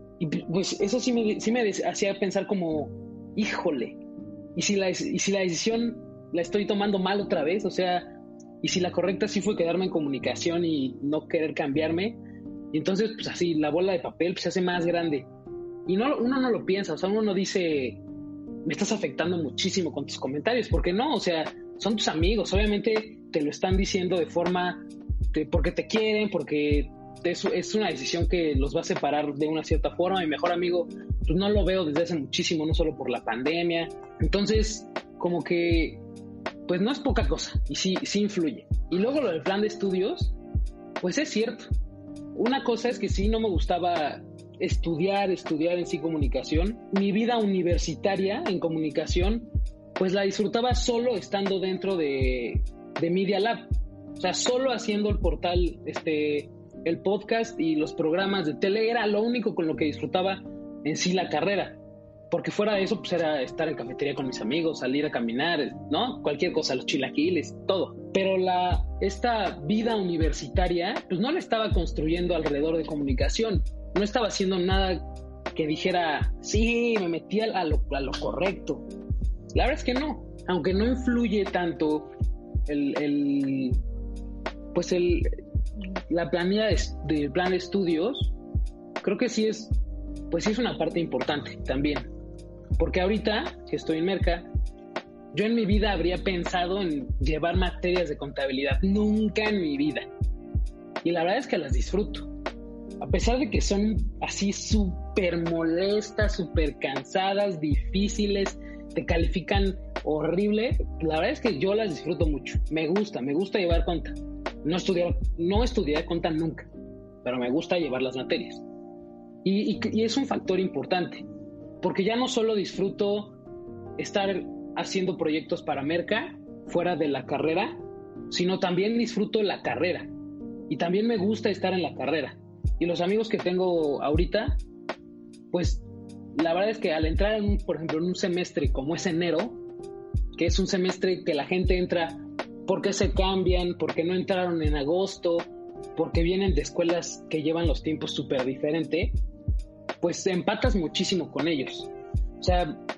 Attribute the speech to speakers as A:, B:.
A: pues eso sí me, sí me hacía pensar como, híjole, ¿y si, la, y si la decisión la estoy tomando mal otra vez, o sea, y si la correcta sí fue quedarme en comunicación y no querer cambiarme, y entonces pues así la bola de papel pues, se hace más grande. Y no, uno no lo piensa, o sea, uno no dice, me estás afectando muchísimo con tus comentarios, porque no, o sea, son tus amigos, obviamente te lo están diciendo de forma, porque te quieren, porque es, es una decisión que los va a separar de una cierta forma. Mi mejor amigo, pues no lo veo desde hace muchísimo, no solo por la pandemia. Entonces, como que, pues no es poca cosa y sí, sí influye. Y luego lo del plan de estudios, pues es cierto. Una cosa es que sí no me gustaba estudiar, estudiar en sí comunicación. Mi vida universitaria en comunicación, pues la disfrutaba solo estando dentro de, de Media Lab. O sea, solo haciendo el portal, este, el podcast y los programas de tele era lo único con lo que disfrutaba en sí la carrera. Porque fuera de eso, pues era estar en cafetería con mis amigos, salir a caminar, ¿no? Cualquier cosa, los chilaquiles, todo. Pero la, esta vida universitaria, pues no la estaba construyendo alrededor de comunicación. No estaba haciendo nada que dijera, sí, me metí a lo, a lo correcto. La verdad es que no. Aunque no influye tanto el, el pues el, la planilla del plan de estudios, creo que sí es, pues sí es una parte importante también. Porque ahorita que estoy en Merca, yo en mi vida habría pensado en llevar materias de contabilidad. Nunca en mi vida. Y la verdad es que las disfruto. A pesar de que son así súper molestas, súper cansadas, difíciles, te califican horrible, la verdad es que yo las disfruto mucho. Me gusta, me gusta llevar cuenta. No estudié, no estudié nunca, pero me gusta llevar las materias. Y, es un factor importante, porque ya no solo disfruto estar haciendo proyectos para Merca fuera de la carrera, sino también disfruto la carrera. Y también me gusta estar en la carrera. Y los amigos que tengo ahorita, pues la verdad es que al entrar, en por ejemplo, en un semestre como es enero, que es un semestre que la gente entra ¿Por qué se cambian? ¿Por qué no entraron en agosto? Porque vienen de escuelas que llevan los tiempos súper diferente. Pues empatas muchísimo con ellos. O sea,